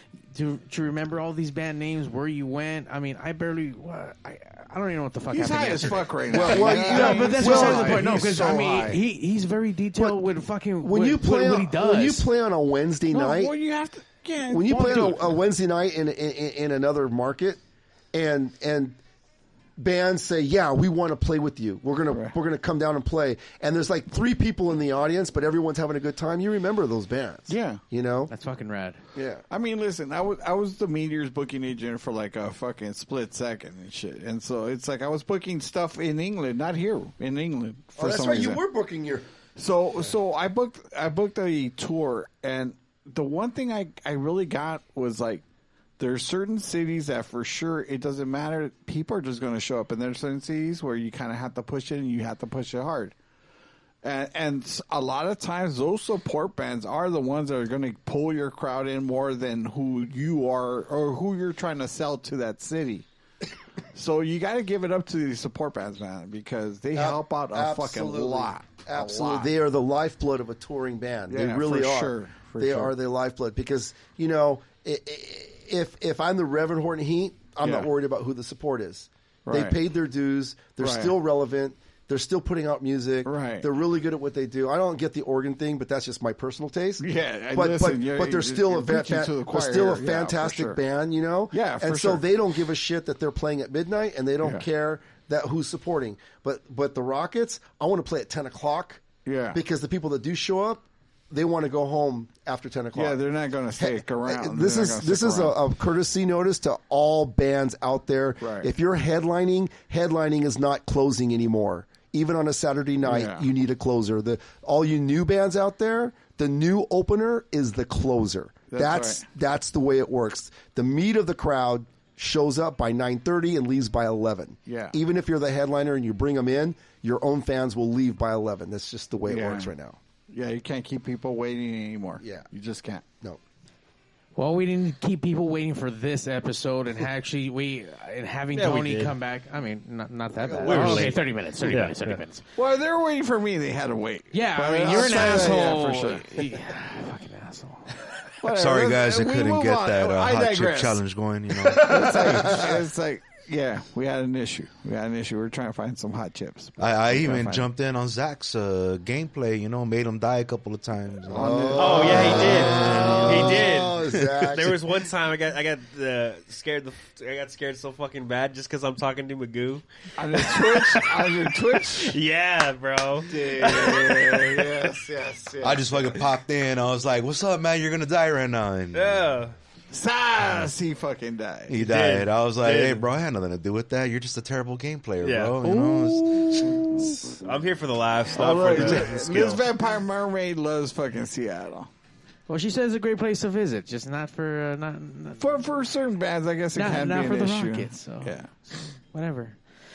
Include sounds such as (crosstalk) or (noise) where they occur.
to to remember all these band names, where you went. I mean, I barely. What, I I don't even know what the fuck. He's happened high as yesterday. fuck right now. Well, well, Yeah. no, but that's Well, besides the point. No, he's because so I mean, high. he he's very detailed with fucking When with- you with play what on, he does. when you play on a Wednesday No, night, well, you have to. Yeah, when you well, play on dude. a, a Wednesday night in, in in another market, and and bands say, "Yeah, we want to play with you. We're gonna we're gonna come down and play." And there's like three people in the audience, but everyone's having a good time. You remember those bands, Yeah. You know that's fucking rad. Yeah. I mean, listen, I was I was the Meteor's booking agent for like a fucking split second and shit, and so it's like I was booking stuff in England, not here in England. For Oh, that's some right. reason. You were booking your. So so I booked I booked a tour and the one thing I I really got was like there are certain cities that for sure it doesn't matter people are just going to show up and there's certain cities where you kind of have to push it and you have to push it hard. And, and s- a lot of times, those support bands are the ones that are going to pull your crowd in more than who you are or who you're trying to sell to that city. so you got to give it up to the support bands, man, because they help out a Absolutely. fucking lot. A Absolutely, lot. they are the lifeblood of a touring band. they Yeah, really for are. sure. For they sure. are the lifeblood because you know i- i- if if I'm the Reverend Horton Heat, I'm not Yeah. worried about who the support is. They Right. paid their dues. They're Right. still relevant. They're still putting out music. Right. They're really good at what they do. I don't get the organ thing, but that's just my personal taste. Yeah, and but listen, but, you're- but they're you're- still you're a va- preaching fa- to the they're choir still a here. Yeah, for fantastic sure. band, you know. Yeah, and for so sure. they don't give a shit that they're playing at midnight, and they don't Yeah. care that who's supporting. But but the Rockets, I want to play at ten o'clock. Yeah. because the people that do show up, they want to go home after ten o'clock. yeah, they're not (laughs) going to stick around. This They're not is gonna this stick is a, around. a courtesy notice to all bands out there. Right. If you're headlining, headlining is not closing anymore. Even on a Saturday night, Yeah. you need a closer. The all you new bands out there, the new opener is the closer. That's That's that's, right. the way it works. The meat of the crowd shows up by 9:30 and leaves by 11. Yeah. Even if you're the headliner and you bring them in, your own fans will leave by 11. That's just the way it works right now. Yeah, you can't keep people waiting anymore. Yeah, you just can't. No. Well, we didn't keep people waiting for this episode, and (laughs) actually, we and having Yeah, we Tony did. come back. I mean, not not that bad. we were Oh, okay, late. thirty minutes, thirty Yeah, minutes, thirty yeah. minutes. Well, they were waiting for me. They had to wait. Yeah, I But mean, you're an outside of that, yeah, asshole. for sure. (laughs) fucking asshole. Whatever. Sorry, Let's- guys, I we couldn't move get on. that uh, I hot chip digress. challenge going. You know, (laughs) it's like, it's like yeah, we had an issue. We had an issue. We were trying to find some hot chips. I, I We're trying to even find- jumped in on Zach's uh, gameplay. You know, made him die a couple of times. Uh, Oh yeah, he did. He did. Oh, (laughs) Zach. there was one time I got I got uh, scared. The I got scared so fucking bad just because I'm talking to Magoo on your Twitch. on your (laughs) Twitch. Yeah, bro. yes, yes, yes. I just fucking popped in. I was like, "What's up, man? You're gonna die right now." And Yeah. Sass, he fucking died. Mm. he died. I was like, Did. "Hey, bro, I had nothing to do with that. You're just a terrible game player, Yeah. bro." You know, it's- I'm here for the laughs, All not right, for the Liz skill. Vampire Mermaid loves fucking Seattle. Well, she says it's a great place to visit, just not for uh, not, not for for certain bands. I guess it not, can not be for an the issue. Rockets. So Yeah. whatever.